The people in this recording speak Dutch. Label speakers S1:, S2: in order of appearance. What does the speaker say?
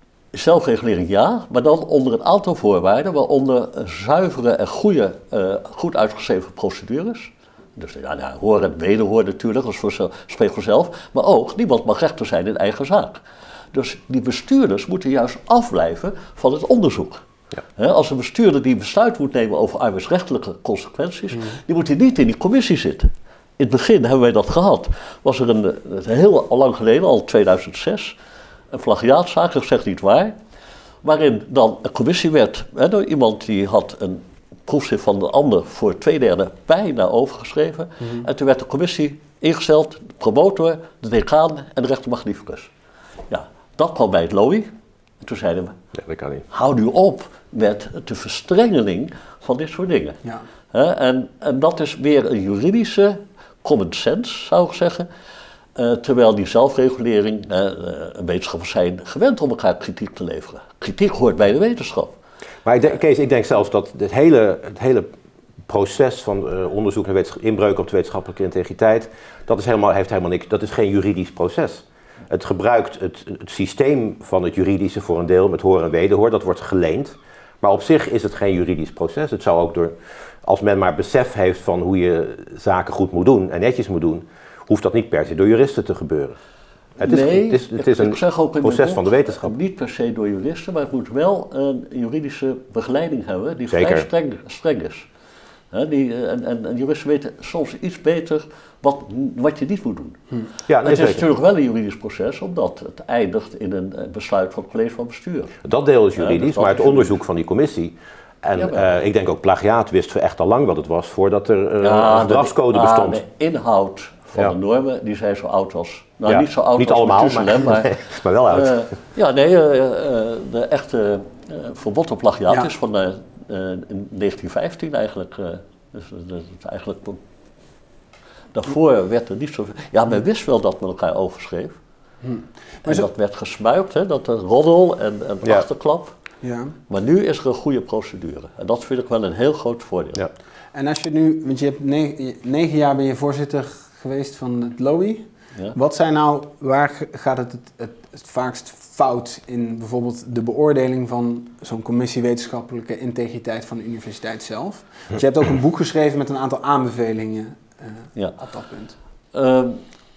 S1: zelfregulering ja, maar dan onder een aantal voorwaarden. Waaronder zuivere en goede, eh, goed uitgeschreven procedures. Dus ja, nou, hoor en wederhoor natuurlijk, dat is voor spreekt vanzelf. Maar ook, niemand mag rechter zijn in eigen zaak. Dus die bestuurders moeten juist afblijven van het onderzoek.
S2: Ja.
S1: Als een bestuurder die besluit moet nemen over arbeidsrechtelijke consequenties, die moet hij niet in die commissie zitten. In het begin hebben wij dat gehad. Was er een, heel lang geleden, al 2006, een plagiaatzaak, dat zegt niet waar, waarin dan een commissie werd hè, door iemand die had een proefschrift van de ander voor twee derde bijna overgeschreven. En toen werd de commissie ingesteld, de promotor, de decaan en de rechter magnificus. Ja, dat kwam bij het LOI. En toen zeiden we,
S2: Ja, dat kan niet.
S1: hou nu op met de verstrengeling van dit soort dingen.
S3: Ja.
S1: Hè, en, en dat is weer een juridische common sense, zou ik zeggen. Eh, terwijl die zelfregulering, eh, eh, wetenschappers zijn gewend om elkaar kritiek te leveren. Kritiek hoort bij de wetenschap.
S2: Maar ik denk, Kees, ik denk zelfs dat het hele, het hele proces van eh, onderzoek naar wetensch- inbreuk op de wetenschappelijke integriteit, dat is helemaal, heeft helemaal niks, dat is geen juridisch proces. Het gebruikt het, het systeem van het juridische voor een deel met hoor en wederhoor, dat wordt geleend. Maar op zich is het geen juridisch proces. Het zou ook door, als men maar besef heeft van hoe je zaken goed moet doen en netjes moet doen, hoeft dat niet per se door juristen te gebeuren. Het is,
S1: nee,
S2: het is, het is een
S1: zeg ook in mijn
S2: proces van de wetenschap.
S1: Niet per se door juristen, maar het moet wel een juridische begeleiding hebben die
S2: Zeker.
S1: vrij streng, streng is. Die, eh, en, en, en juristen weten soms iets beter wat, wat je niet moet doen.
S2: Ja, nee,
S1: het is
S2: zeker.
S1: natuurlijk wel een juridisch proces, omdat het eindigt in een eh, besluit van het college van bestuur.
S2: Dat deel is juridisch,
S1: is
S2: maar het onderzoek van die commissie. En
S1: Ja, maar-
S2: eh, ik denk ook plagiaat wisten we echt al lang wat het was voordat er
S1: Ja,
S2: een gedragscode
S1: de,
S2: bestond.
S1: ah, de inhoud van
S2: Ja.
S1: de normen, die zijn zo oud als... Nou,
S2: Ja,
S1: niet zo oud
S2: niet
S1: als
S2: allemaal, maar,
S1: maar...
S2: maar wel oud.
S1: ja, nee, de echte verbod op plagiaat
S3: Ja.
S1: is van in 1915 eigenlijk. eh, dus dat is eigenlijk... Daarvoor werd er niet zo... Ja, men wist wel dat men elkaar overschreef. En dat werd gesmuikt, hè, dat roddel en een
S2: Ja.
S1: achterklap.
S3: Ja.
S1: Maar nu is er een goede procedure. En dat vind ik wel een heel groot voordeel.
S2: Ja.
S3: En als je nu, want je hebt negen, negen jaar ben je voorzitter geweest van het lobby.
S1: Ja.
S3: Wat zijn nou, waar gaat het het, het, het vaakst fout in bijvoorbeeld de beoordeling van zo'n commissie wetenschappelijke integriteit van de universiteit zelf? Want je hebt ook een boek geschreven met een aantal aanbevelingen eh,
S1: Ja.
S3: op dat punt.
S1: Ehm,